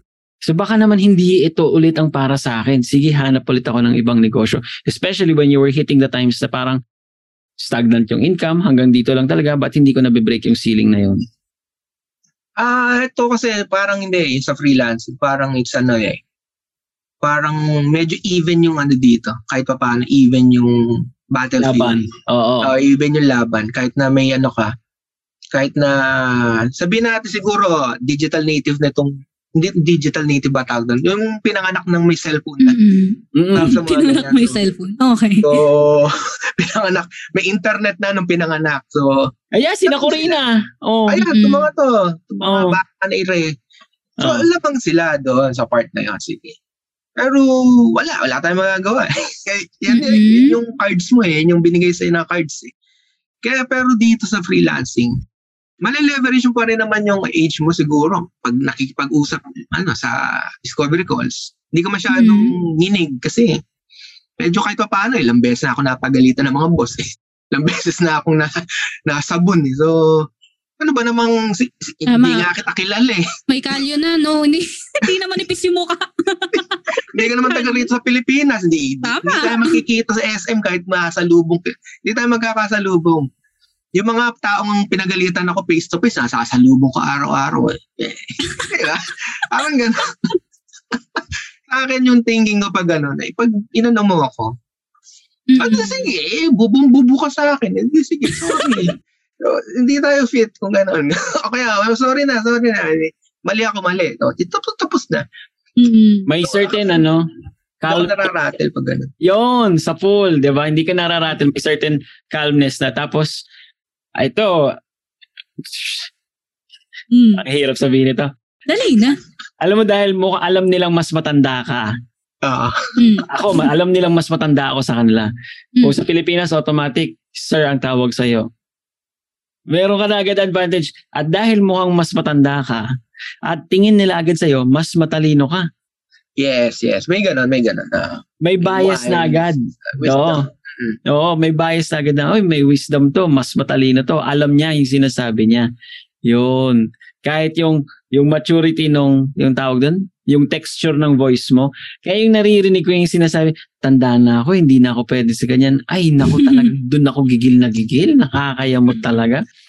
So baka naman hindi ito ulit ang para sa akin. Sige, hanap ulit ako ng ibang negosyo. Especially when you were hitting the times na parang stagnant yung income, hanggang dito lang talaga, ba't hindi ko nabibreak yung ceiling na yun? Ah, ito kasi parang hindi eh, sa freelance, parang it's ano eh. Parang medyo even yung ano dito, kahit pa paano even yung battlefield. Laban. Oo. Oh, even yung laban kahit na may ano ka. Kahit na sabihin natin siguro digital native na itong digital native ba tawag doon? Yung pinanganak ng may cellphone na. Mm-mm. Tapos ganyan. mo yung cellphone. Okay. So, pinanganak. May internet na nung pinanganak. So, Ayan, sina Corina. Oh. ayan, Mm. itong mga to. Mga Oo. bata na ire. So, Oo. labang sila doon sa part na yun. Sige. Pero wala, wala tayong magagawa. Kaya yan, Mhm. yun yung cards mo eh, yun yung binigay sa'yo na cards eh. Kaya pero dito sa freelancing, mali-leverage mo pa rin naman yung age mo siguro pag nakikipag-usap ano, sa discovery calls. Hindi ka masyadong nginig kasi medyo kahit pa paano, ilang beses na ako napagalitan ng mga boss eh. Ilang beses na akong na, nasabon eh. So, ano ba namang, si, si, hindi nga kita kilala eh. May kalyo na, no? Hindi, hindi naman ipis yung mukha. Hindi ka naman taga rito sa Pilipinas. Hindi, Tama. hindi tayo makikita sa SM kahit masalubong. Hindi tayo magkakasalubong. Yung mga taong pinagalitan ako face to face, nasasalubong ko araw-araw. Eh. diba? Parang gano'n. sa akin yung thinking ko pag gano'n, eh, pag inano mo ako, Mm-mm. ano sige, eh, bubong-bubu ka sa akin. Hindi, sige, sorry. so, hindi tayo fit kung gano'n. o kaya, oh, sorry na, sorry na. Mali ako, mali. No, tapos, tapos na. Mm-mm. May certain ano, Ako cal- nararatel pag gano'n. yon sa full, 'di ba? Hindi ka nararatel, may certain calmness na tapos ito Mm. ang hirap sabihin ito. Dali na. Alam mo dahil mukha alam nilang mas matanda ka. Oo. Mm. Ako, ma- alam nilang mas matanda ako sa kanila. Mm. O sa Pilipinas, automatic, sir ang tawag sa'yo. Meron ka na agad advantage. At dahil mukhang mas matanda ka, at tingin nila agad sa'yo, mas matalino ka. Yes, yes. May ganon, may ganon. Ah, May bias na Wise. agad. Wisdom. Oo, may bias na agad na, oy, may wisdom to, mas matalino to. Alam niya yung sinasabi niya. Yun. Kahit yung yung maturity nung yung tawag doon, yung texture ng voice mo. Kaya yung naririnig ko yung sinasabi, tanda na ako, hindi na ako pwede sa ganyan. Ay, naku talaga, doon ako gigil na gigil. Nakakayamot talaga.